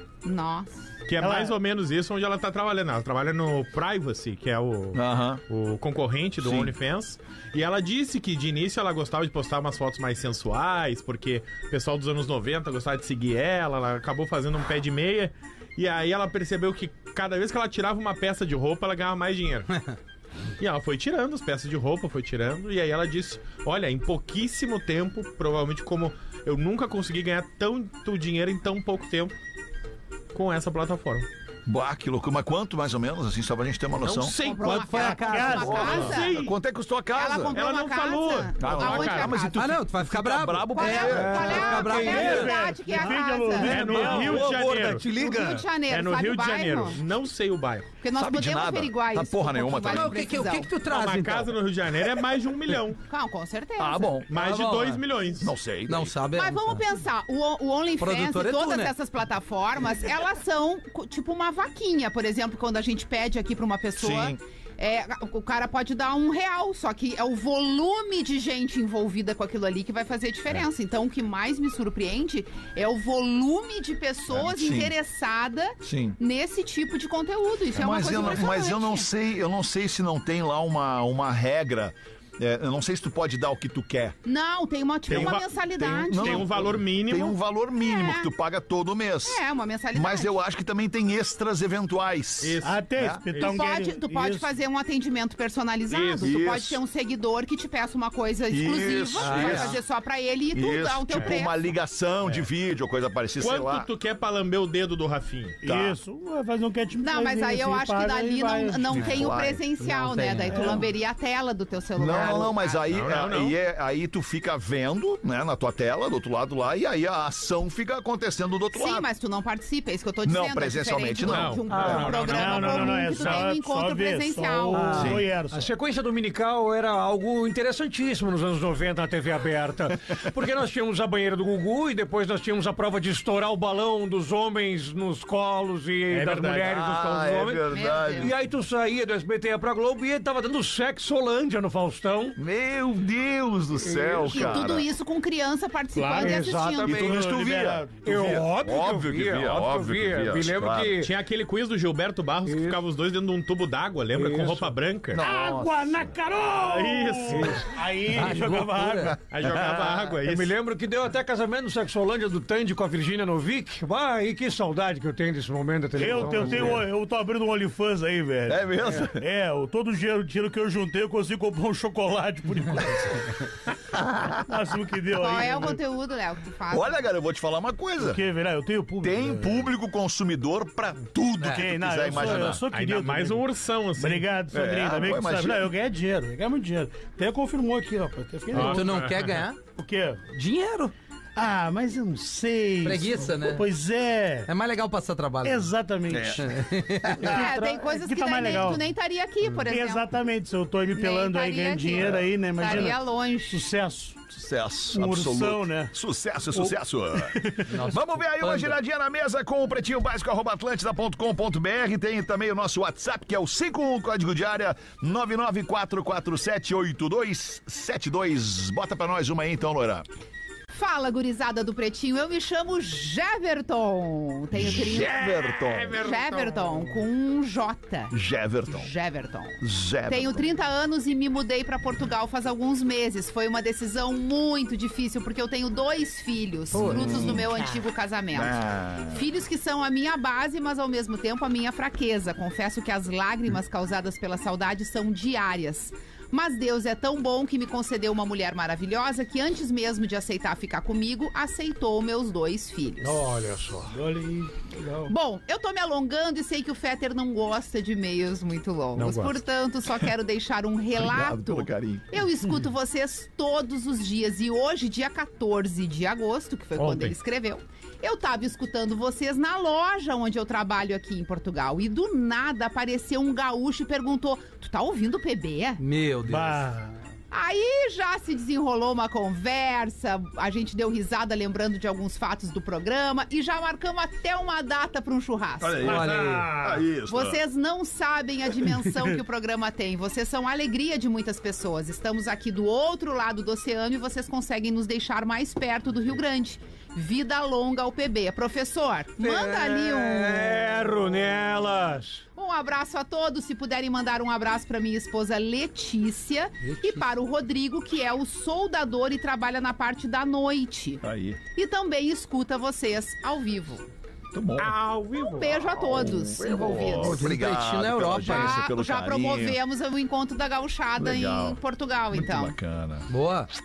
Nossa. Que é Ela- mais ou menos isso onde ela tá trabalhando. Ela trabalha no Privacy, que é o, Aham. o concorrente do Sim. OnlyFans. E ela disse que de início ela gostava de postar umas fotos mais sensuais, porque o pessoal dos anos 90 gostava de seguir ela. Ela acabou fazendo um pé de meia. E aí ela percebeu que cada vez que ela tirava uma peça de roupa, ela ganhava mais dinheiro. E ela foi tirando as peças de roupa, foi tirando. E aí ela disse: Olha, em pouquíssimo tempo, provavelmente como eu nunca consegui ganhar tanto dinheiro em tão pouco tempo com essa plataforma. Bah, que loucura. Mas quanto mais ou menos, assim, só pra gente ter uma noção? Não sei Comprou quanto uma foi a casa, casa. uma casa? Não sei. Quanto é que custou a casa? Ela comprou Ela uma não casa? falou. Ah, Aonde cara, é a mas e casa? tu- Ah, não, tu vai ficar brabo. brabo Qual é, porque- qual é, Fica qual bravo é com a ele, cidade que é a Defende a casa? Lu. É no Rio Ô, de gorda, Janeiro. te No Rio liga. de Janeiro, É no sabe Rio o de bairro? Janeiro. Não sei o bairro. Porque nós Sabe de podemos nada. averiguar Tá isso. porra um nenhuma, pouquinho Mas Mas mais o que, que, de o que, que precisão. tu traz, Uma então? casa no Rio de Janeiro é mais de um milhão. Calma, com certeza. Ah, bom. Mais Tá de bom, dois é. milhões. Não sei. Não sabe. é Mas não vamos sabe. pensar, o, o OnlyFans Produtor e é tu, todas né? essas plataformas, elas são co- tipo uma vaquinha, por exemplo, quando a gente pede aqui pra uma pessoa. Sim. é, o cara pode dar um real, só que é o volume de gente envolvida com aquilo ali que vai fazer a É. diferença. Então, o que mais me surpreende é o volume de pessoas É, sim. interessadas Sim. nesse tipo de conteúdo. Isso é, uma mas, coisa eu não, mas eu não impressionante. sei, eu não sei se não tem lá uma, uma regra. É, eu não sei se tu pode dar o que tu quer. Não, tem uma, tipo, Tem uma uma- mensalidade. tem um valor mínimo. Tem um valor mínimo É. que tu paga todo mês. É, uma mensalidade. Mas eu acho que também tem extras eventuais. Isso. É. Até espetar um Tu pode, guerreiro. tu pode Isso. fazer um atendimento personalizado, Isso. tu Isso. pode ter um seguidor que te peça uma coisa exclusiva, Isso, tu vai isso. fazer só pra ele e tu dá Isso, o teu tipo preço. uma ligação de vídeo, coisa parecida, sei lá. É. Quanto tu quer pra lamber o dedo do Rafinho? Tá. Isso, vai fazer um cat Não, mas aí eu acho que dali não, não tem o Vai. presencial, Não né? tem, Daí né? tu lamberia a tela do teu Não, não, celular. não, mas aí, Não, não, não. Aí, é- aí tu fica vendo, né, na tua tela, do outro lado lá, e aí a ação fica acontecendo do outro Sim, lado. mas tu não participa, é isso que eu tô Não, dizendo. é presencialmente diferente de um- não. De um, um Ah, não, Não, programa não, não, não, é comum que tu tem só, um só encontro ver, presencial. só o Sim. voyeur, A só. sequência dominical era algo interessantíssimo nos anos 90 na TV aberta. Porque nós tínhamos a banheira do Gugu e depois nós tínhamos a prova de estourar o balão dos homens nos colos e das verdade. mulheres nos colos Ah, dos é homens. verdade. E aí tu saía do SBT ia pra Globo e ele tava dando sexolândia no Faustão. Meu Deus do céu, E cara. tudo isso com criança participando Claro, e assistindo. E tudo isso tu via. Liberado. Tu eu, via. óbvio, que eu via, óbvio que eu via. Me lembro claro. que... Tinha aquele quiz do Gilberto Barros que ficava os dois dentro de um tubo d'água, lembra? Com Isso. roupa branca. Água na carol! Isso. Aí Ah, jogava loucura. água. Aí jogava água, Eu isso. me lembro que deu até casamento no Sexolândia do Tandy com a Virgínia Novick. Ah, e que saudade que eu tenho desse momento da televisão. né? Eu, eu, tenho, eu tô abrindo um OnlyFans aí, velho. É mesmo? É, eu, todo o dinheiro, dinheiro que eu juntei, eu consigo comprar um chocolate por enquanto. Nossa, o que deu Qual aí. é o né? conteúdo, Léo, que tu faz? Olha, cara, eu vou te falar uma coisa. Porque, velho, Ah, eu tenho público. Tem né? público consumidor pra tudo que Tem, tu não, quiser eu sou, imaginar. eu sou querido. Ainda mais um velho. ursão, assim. Obrigado, Sandrinho. É, Ainda bem pô, que tu sabe. imagina. Não, eu ganhei dinheiro, eu ganhei muito dinheiro. Até confirmou aqui, rapaz. Até fiquei Ah. nervoso. Tu não quer ganhar O quê? dinheiro. Ah, mas eu não sei. Preguiça, né? Pois é. É mais legal passar trabalho. Exatamente. É, tem tra- coisas que que, tá mais daí nem- legal. Hum. tu nem estaria aqui, por exemplo. Exatamente. Se eu tô aí me pelando aí, estaria ganhando aqui. dinheiro aí, né? Estaria Imagina. longe. Sucesso. Sucesso, Um absoluto. ursão, né? Sucesso, é sucesso. Vamos ver aí uma panda. giradinha na mesa com o pretinho básico arroba atlântida.com.br. Tem também o nosso WhatsApp, que é o 51 código de área 994478272. Bota pra nós uma aí então, Loira. Fala, gurizada do Pretinho. Eu me chamo Jeverton. Tenho 30... é Jeverton. Jeverton, com um J. Jeverton. Jeverton. Jeverton. Tenho 30 anos e me mudei para Portugal faz alguns meses. Foi uma decisão muito difícil porque eu tenho dois filhos, frutos do meu antigo casamento. Ah. Filhos que são a minha base, mas ao mesmo tempo a minha fraqueza. Confesso que as lágrimas causadas pela saudade são diárias. Mas Deus é tão bom que me concedeu uma mulher maravilhosa que antes mesmo de aceitar ficar comigo, aceitou meus dois filhos. Olha só. Olha aí. Legal. Bom, eu tô me alongando e sei que o Fetter não gosta de e-mails muito longos. gosta. Portanto, só quero deixar um Obrigado relato. pelo carinho. Eu escuto vocês todos os dias e hoje, dia 14 de agosto, que foi quando Ontem. ele escreveu, eu tava escutando vocês na loja onde eu trabalho aqui em Portugal e do nada apareceu um gaúcho e perguntou: "Tu tá ouvindo o PB?" Meu Deus. Bah. Aí já se desenrolou uma conversa, a gente deu risada lembrando de alguns fatos do programa e já marcamos até uma data para um churrasco. Olha aí. Olha Ah, isso. Vocês não sabem a dimensão que o programa tem. Vocês são a alegria de muitas pessoas. Estamos aqui do outro lado do oceano e vocês conseguem nos deixar mais perto do Rio Grande. Vida longa ao PB. Professor, manda ali É. É, um. Erro nelas. Um abraço a todos. Se puderem mandar um abraço para minha esposa Letícia, e para o Rodrigo, que é o soldador e trabalha na parte da noite. Aí. E também escuta vocês ao vivo. Muito bom. Ao vivo. Um beijo a todos envolvidos. um Obrigado. Pretinho na pela Europa. audiência, Já, pelo já carinho. promovemos o encontro da gauchada Legal. em Portugal, Muito então. bacana. Boa.